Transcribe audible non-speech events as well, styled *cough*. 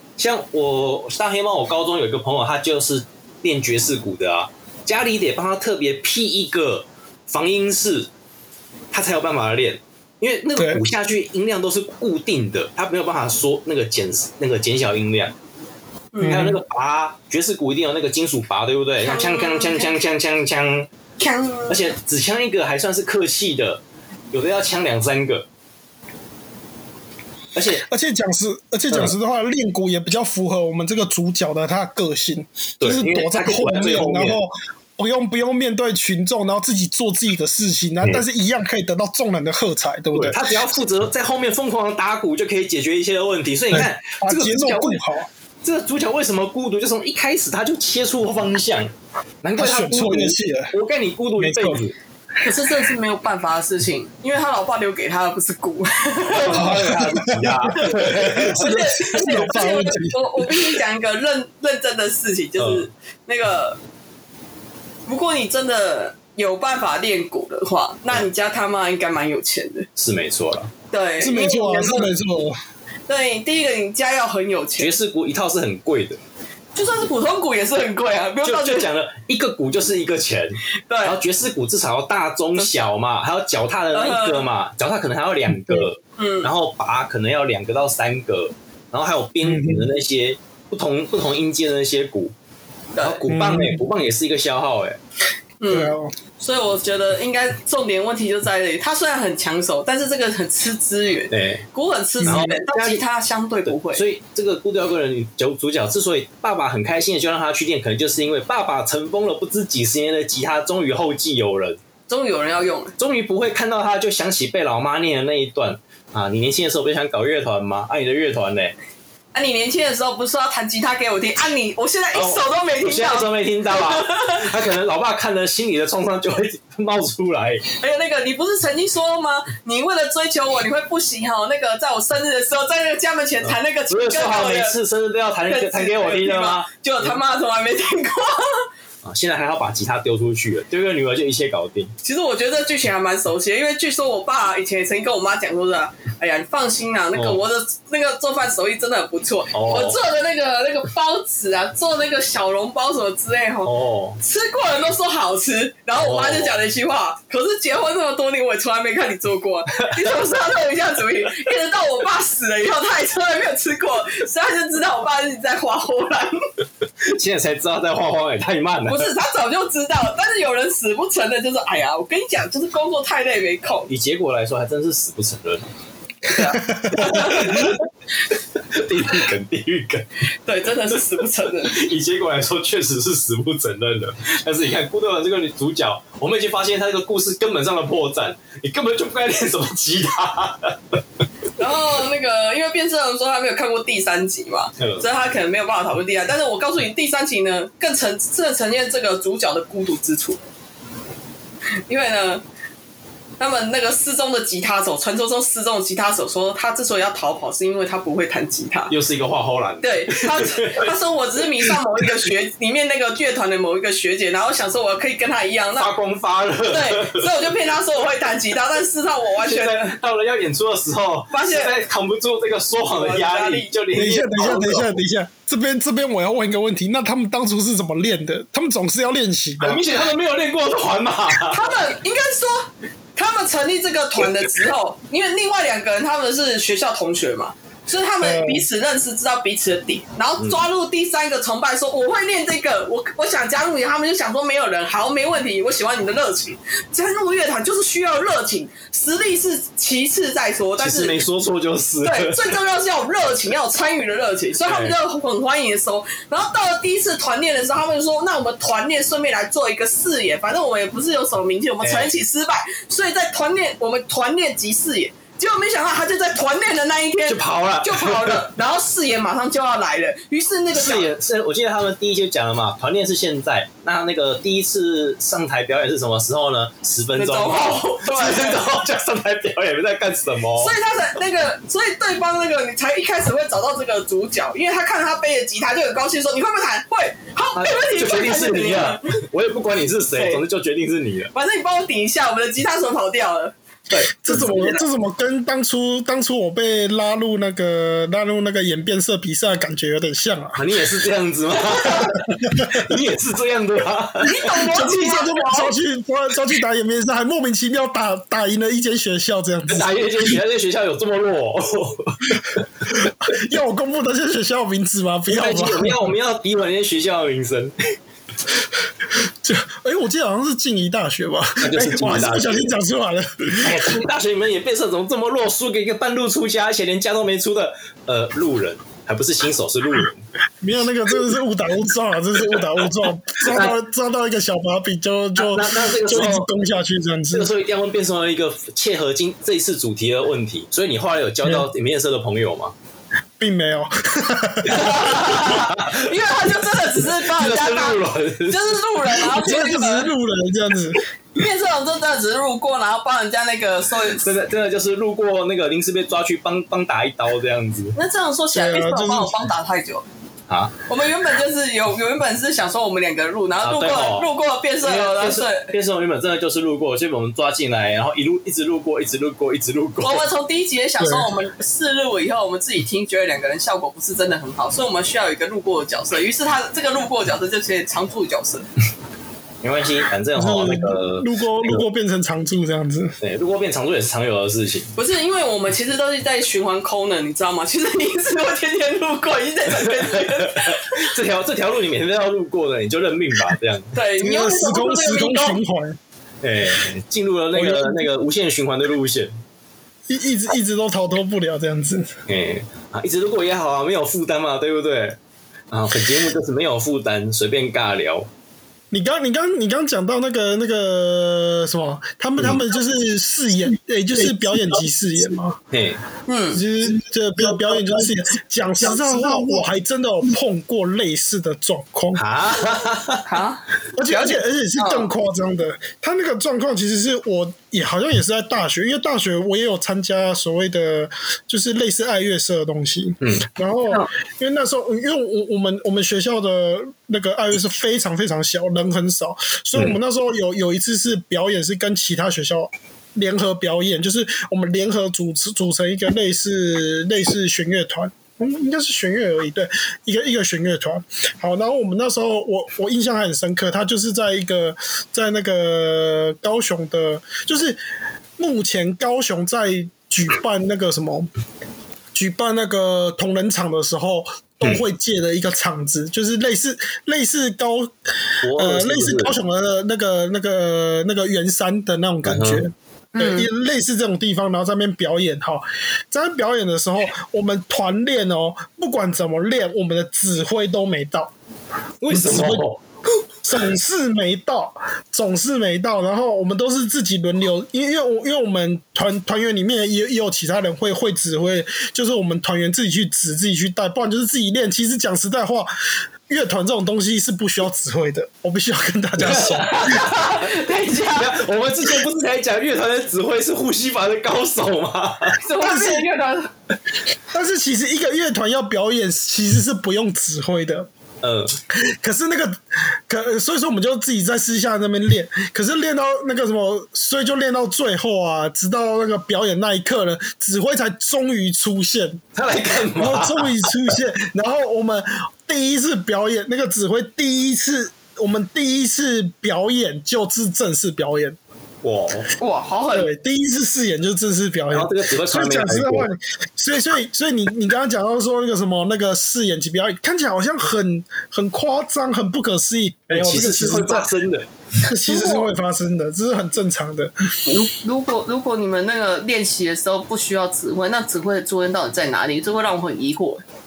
像我大黑猫，我高中有一个朋友，他就是练爵士鼓的啊，家里得帮他特别辟一个防音室，他才有办法练。因为那个对鼓下去音量都是固定的，他没有办法说那个减那个减小音量。嗯还有那个拔，爵士鼓一定有那个金属拔，对不对？像锵锵锵锵锵锵锵，而且只锵一个还算是客气的，有的要锵两三个，而且而且讲实，而且讲实的话，练鼓也比较符合我们这个主角的他的个性，对就是躲在后因为他躲在最后面然后不用不用面对群众，然后自己做自己的事情，然后嗯但是一样可以得到众人的喝彩，对不对对？他只要负 *laughs* 责在后面疯狂的打鼓，就可以解决一些问题。所以你看，把这个节主奏角顾为好，这个主角为什么孤独，就从一开始他就切出方向，难怪他他选孤错独乐器了。我跟你孤独一辈没子，可是这是没有办法的事情，因为他老爸留给他的不是鼓。他会弹 *laughs* 吉啊他这个这而且个我有大问题。我我必须讲一个认认真的事情，就是嗯那个，如果你真的有办法练鼓的话，那你家他妈应该蛮有钱的。 *laughs* 是没错了。对，是没错因啊，为是你能够没错。对，第一个你家要很有钱爵，士鼓一套是很贵的，就算是普通鼓也是很贵啊，不用就到 *laughs* 就讲了一个鼓就是一个钱。对，然后爵士鼓至少要大、中、小嘛，还有脚踏的那一个嘛，嗯脚踏可能还要两个，嗯，然后拔可能要两个到三个，然后还有嗯边鼓的那些不同不同音阶的那些鼓，然后对，鼓棒哎，嗯鼓棒也是一个消耗哎，对啊嗯，，所以我觉得应该重点问题就在这里。他虽然很抢手，但是这个很吃资源，对。鼓很吃资然后源，但其他相对不会。所以这个孤独摇滚人主主角之所以爸爸很开心的就让他去练，可能就是因为爸爸尘封了不知几十年的吉他，终于后继有人，终于有人要用了，终于不会看到他就想起被老妈念的那一段啊！你年轻的时候不是想搞乐团吗？啊，你的乐团呢？啊，你年轻的时候不是说要弹吉他给我听啊你？我现在一首都没哦我听现在到。都没听到啊，他可能老爸看了心里的创伤就会冒出来。还哎有那个，你不是曾经说吗？你为了追求我，你会不行哦。那个，在我生日的时候，在那个家门前弹那个情哦不是歌说好每次生日都要弹给我的弹给我听的吗？？结果他妈从来没听过。 *laughs* 啊，现在还要把吉他丢出去了，丢给女儿就一切搞定。其实我觉得这剧情还蛮熟悉的，因为据说我爸以前也曾经跟我妈讲过的。哎呀，你放心啊，那个哦我的、那个做饭手艺真的很不错，哦我做的那个那个包子啊，做那个小笼包什么之类吼，哦，吃过人都说好吃，然后我妈就讲了一句话：“可是结婚这么多年，我也从来没看你做过，啊你怎么知道弄一下主意？一直到我爸死了以后，他也从来没有吃过，所以他就知道我爸一直在画火兰。现在才知道在画画也太慢了。不是，他早就知道，但是有人死不承认，就是哎呀，我跟你讲，就是工作太累没空。以结果来说，还真是死不承认。对啊 *laughs* 地狱梗，地狱梗。对，真的是死不承认。以结果来说，确实是死不承认的。但是你看顾队长这个女主角，我们已经发现她这个故事根本上的破绽，你根本就不该练什么吉他。然后那个，因为变色龙说他没有看过第三集嘛，嗯所以他可能没有办法讨论第二。但是我告诉你，第三集呢，更呈更呈现这个主角的孤独之处，因为呢。他们那个失踪的吉他手，传说中失踪的吉他手说，他之所以要逃跑，是因为他不会弹吉他。又是一个画后栏，对他，他说我只是迷上某一个学里面那个乐团的某一个学姐，然后想说我可以跟她一样，发那光发热。对，所以我就骗她说我会弹吉他，但事实上我完 *laughs* 现全在到了要演出的时候，发现实在扛不住这个说谎的压压力，力就连等一夜下，等一下，逃等一下，走等一下，这边这边我要问一个问题，那他们当初是怎么练的？他们总是要练习的很啊明，显他们没有练过团嘛。他们应该说，他们成立这个团的时候，因为另外两个人他们是学校同学嘛，所以他们彼此认识，知道彼此的底，然后抓入第三个崇拜，说我会练这个，我我想加入你，他们就想说没有人，好，没问题，我喜欢你的热情，加入乐团就是需要热情，实力是其次再说，但其实是没说错就是了。对，最重要是要有热情，要有参与的热情，所以他们就很欢迎收。然后到了第一次团练的时候，他们就说：“那我们团练顺便来做一个试演，反正我们也不是有什么名气，我们哎成一起失败，所以在团练我们团练即试演。”结果没想到，他就在团练的那一 *laughs* 天就跑了就 *laughs* 跑了。然后试演马上就要来了，于是那个是也是，我记得他们第一就讲了嘛，团练是现在，那那个第一次上台表演是什么时候呢？十分钟后，对 *laughs* 十分钟后就上台表演，在干什么？所以他的那个，所以对方那个你才一开始会找到这个主角，因为他看着他背着吉他就很高兴，说：“你会不会弹？会，好，啊没问题，就决定是你了了。，我也不管你是谁，对总之就决定是你了。反正你帮我顶一下，我们的吉他手跑掉了。对，这怎么这怎么跟当初当初我被拉入那个拉入那个演变色比赛的感觉有点像啊？啊你也是这样 *laughs* 子吗？你也是这样的吗？你懂逻就一辑下就被抓吗？去抓抓去打演变色，还莫名其妙打打赢了一间学校这样 *laughs* 子。打乐间学校，这学校有这么弱？要我公布那些学校的名字吗？不 *laughs* 要我吧。们要我们要诋毁那些学校的名声。就哎、我记得好像是静宜大学吧？那就是静宜哎我还是大学不小心讲出来了。哎呀，清 *laughs* 大学里面也变色怎么这么弱，输给一个半路出家，而且连家都没出的呃路人，还不是新手，是路人。嗯没有那个真的是误打误撞啊，真是误打误 *laughs* 撞，抓到抓到一个小把柄就就那那这个时就候一直攻下去这样这子个。时候一定要问变成了一个切合今这一次主题的问题。所以你后来有交到面色的朋友 *laughs* 吗？并没 *laughs* 有，因为他就真的只是帮这人个家是当，路人，就是路人，然后真 *laughs* 的就只就那是个路人这样子。变色龙就真的只是路过，然后帮人家那个收。 *laughs* 真的真的就是路过那个临时被抓去帮帮打一刀这样子那这样说起来，对变啊色龙帮就是我帮打太久了。啊。我们原本就是有有原本是想说我们两个录，然后啊路对哦过路过变色龙，然后变是色变色龙原本真的就是路过，所以我们抓进来，然后一路一直路过，一直路过，一直路我过。们从第一集也想说对，我们试录以后，我们自己听觉得两个人效果不是真的很好，所以我们需要有一个路过的角色。于是他这个路过的角色就是常驻角色。没关系，反正哈那个嗯路过那个路过变成常驻这样子，对路过变常驻也是常有的事情。不是，因为我们其实都是在循环抠呢，你知道吗？其实你一直会天天路过，一直在转圈圈。 *laughs* 这条这条路你每天都要路过的，你就认命吧，这样。 *laughs* 对，你那又个是时走空过这时个空迷宫循，环，哎、进入了那个那个无限循环的路线。一一直一直都逃脱不了这样子。哎、啊，一直路过也好啊，没有负担嘛，对不对？啊，本节目就是没有负担，随便尬聊。你刚你刚你刚讲到那个那个什么，他们他们就是饰演，嗯对，就是表演及饰演嘛，嘿、嗯，就是这表表演就是饰演。讲实在话，我还真的有碰过类似的状况，啊，啊，而且而且啊而且是更夸张的，他那个状况其实是我也好像也是在大学，因为大学我也有参加所谓的就是类似爱乐社的东西，嗯，然后嗯因为那时候因为我我们我们学校的那个爱乐社非常非常小，人很少，所以我们那时候有有一次是表演是跟其他学校。联合表演就是我们联合组织组成一个类似 *laughs* 类似弦乐团，嗯，应该是弦乐而已，对，一个一个弦乐团。好，然后我们那时候我我印象还很深刻，他就是在一个在那个高雄的，就是目前高雄在举办那个什么，举办那个同人场的时候。都会借的一个场子，就是类似类似高嗯我呃类似高雄的那个那个那个那个圆山的那种感觉，嗯哼对，也类似这种地方，然后在那边表演哈。在那边表演的时候，我们团练哦，不管怎么练，我们的指挥都没到， *laughs* 为什指挥么？总是没到，总是没到。然后我们都是自己轮流，因为因为我因为我们团团员里面也也有其他人会会指挥，就是我们团员自己去指自己去带，不然就是自己练。其实讲实在话。乐团这种东西是不需要指挥的，我必须要跟大家说。等一下， *laughs* 我们之前不是才讲乐团的指挥是呼吸法的高手吗？ *laughs* 怎么是乐团？但是其实一个乐团要表演，其实是不用指挥的。嗯，可是那个，可所以说我们就自己在私下那边练，可是练到那个什么，所以就练到最后啊，直到那个表演那一刻呢，指挥才终于出现，他来干然嘛后？终于出现，然后我们第一次表演，那个指挥第一次，我们第一次表演就是正式表演，哇！哇，好狠！对，第一次试演就是正式表演，然后这个指挥所从以来没讲实在来话过，，你所以所以所以你你刚刚讲到说那个什么那个饰演及表演，看起来好像很很夸张、很不可思议，没有，哎其实这是其会实发这生的。这其实是会发生的，这是很正常的。如如果如果你们那个练习的时候不需要指挥，那指挥的作用到底在哪里？这会让我很疑惑。